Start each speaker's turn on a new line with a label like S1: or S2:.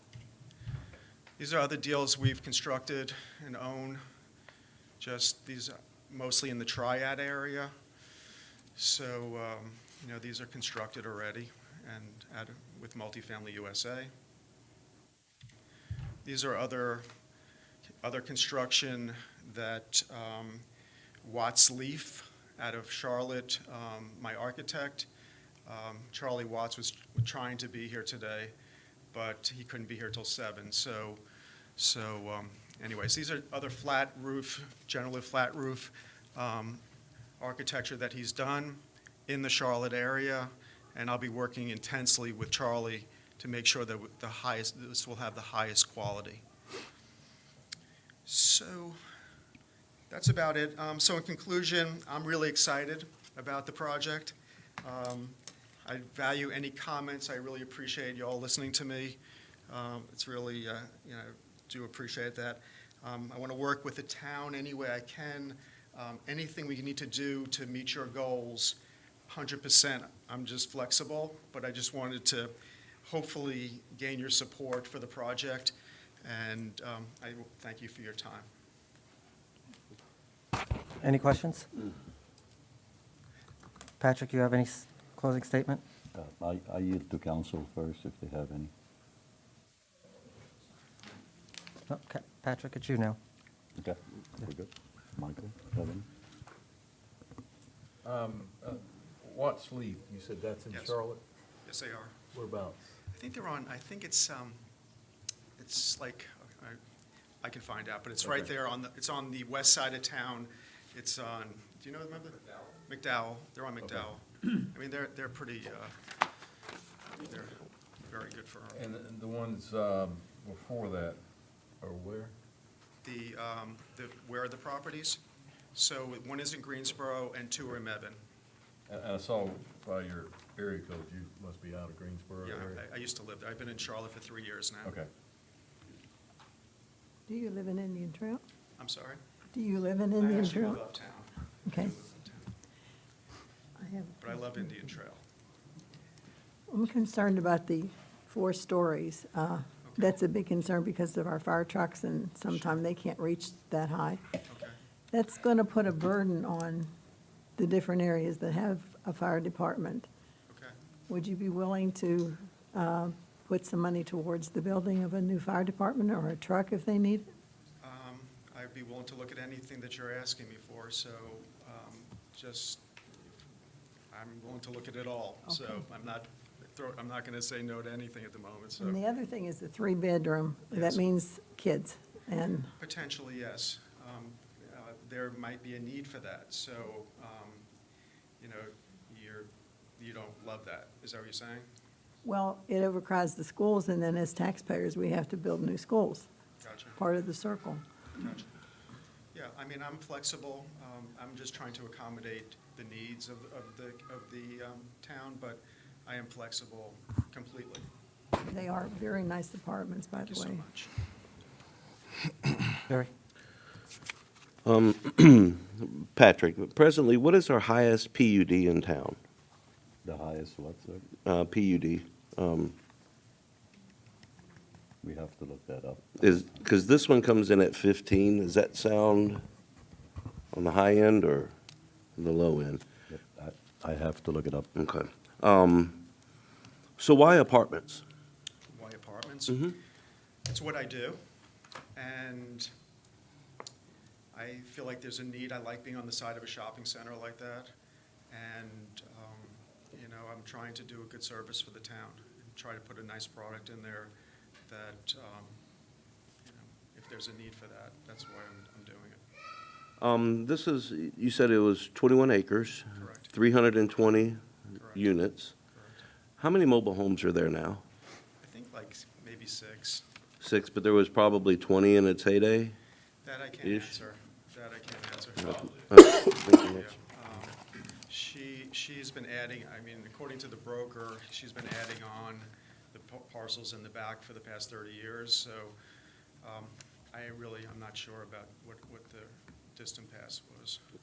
S1: These are other deals we've constructed and own, just these are mostly in the Triad area. So, um, you know, these are constructed already and at, with Multifamily USA. These are other, other construction that um, Watts Leaf out of Charlotte, um, my architect, um, Charlie Watts was trying to be here today, but he couldn't be here till seven. So, so um, anyways, these are other flat roof, generally flat roof um, architecture that he's done in the Charlotte area, and I'll be working intensely with Charlie to make sure that the highest, this will have the highest quality. So that's about it. Um, So in conclusion, I'm really excited about the project. Um, I value any comments. I really appreciate y'all listening to me. Um, It's really, uh, you know, do appreciate that. Um, I want to work with the town any way I can. Um, Anything we need to do to meet your goals, 100%. I'm just flexible, but I just wanted to hopefully gain your support for the project, and um, I thank you for your time.
S2: Any questions? Patrick, you have any s- closing statement?
S3: Uh, I I yield to council first if they have any.
S2: No, Ca- Oh, Patrick, it's you now.
S3: Okay. We're good. Michael, have any?
S4: Watts Leaf, you said that's in
S1: Yes.
S4: Charlotte?
S1: Yes, they are.
S4: Whereabouts?
S1: I think they're on, I think it's, um, it's like, I, I can find out, but it's right
S4: Okay.
S1: there on the, it's on the west side of town. It's on, do you know, remember? McDowell. McDowell, they're on
S4: Okay.
S1: McDowell. I mean, they're, they're pretty, uh, they're very good for
S4: And the- the ones um, before that are where?
S1: the, um, the, where are the properties? So one is in Greensboro and two are in Mebane.
S4: And and I saw by your area code, you must be out of Greensboro
S1: Yeah,
S4: area.
S1: I, I used to live there. I've been in Charlotte for three years now.
S4: Okay.
S5: Do you live in Indian Trail?
S1: I'm sorry?
S5: Do you live in
S1: I
S5: Indian
S1: actually live
S5: Trail?
S1: uptown.
S5: Okay.
S1: I live uptown.
S5: I have,
S1: But I love Indian Trail.
S5: I'm concerned about the four stories. Uh, That's a big concern because of our fire trucks and sometimes they can't reach that high.
S1: Okay.
S5: That's going to put a burden on the different areas that have a fire department.
S1: Okay.
S5: Would you be willing to uh, put some money towards the building of a new fire department or a truck if they need? it?
S1: Um, I'd be willing to look at anything that you're asking me for, so um, just, I'm willing to look at it all. So
S5: Okay.
S1: I'm not, throw- I'm not going to say no to anything at the moment, so
S5: And the other thing is the three-bedroom. That
S1: Yes.
S5: means kids. And
S1: potentially, yes. Um, uh, There might be a need for that, so, um, you know, you're, you don't love that, is that what you're saying?
S5: Well, it overcrowds the schools, and then as taxpayers, we have to build new schools,
S1: Gotcha,
S5: part of the circle.
S1: gotcha. Yeah, I mean, I'm flexible, Um, I'm just trying to accommodate the needs of of the, of the um, town, but I am flexible completely.
S5: They are very nice apartments, by
S1: Thank you
S5: the
S1: so
S5: way.
S1: much.
S2: Barry?
S6: Patrick, presently, what is our highest PUD in town?
S3: The highest what, sir?
S6: Uh, PUD um,
S3: We have to look that up.
S6: is, because this one comes in at 15. Does that sound on the high end or the low end?
S3: Yep, I- I have to look it up.
S6: Okay. Um, So why apartments?
S1: Why apartments?
S6: Mhm.
S1: It's what I do, and I feel like there's a need. I like being on the side of a shopping center like that, and, um, you know, I'm trying to do a good service for the town, and try to put a nice product in there that, um, you know, if there's a need for that, that's why I'm, I'm doing it.
S6: Um, This is, you said it was 21 acres,
S1: Correct.
S6: 320
S1: Correct.
S6: units.
S1: Correct.
S6: How many mobile homes are there now?
S1: I think like s- maybe six.
S6: Six, but there was probably 20 in its heyday?
S1: That I can't
S6: Ish.
S1: answer. That I can't answer.
S6: Uh, thank you,
S1: Yeah,
S6: Mitch.
S1: um, She, she's been adding, I mean, according to the broker, she's been adding on the par- parcels in the back for the past 30 years, so um, I really, I'm not sure about what, what the distant past was.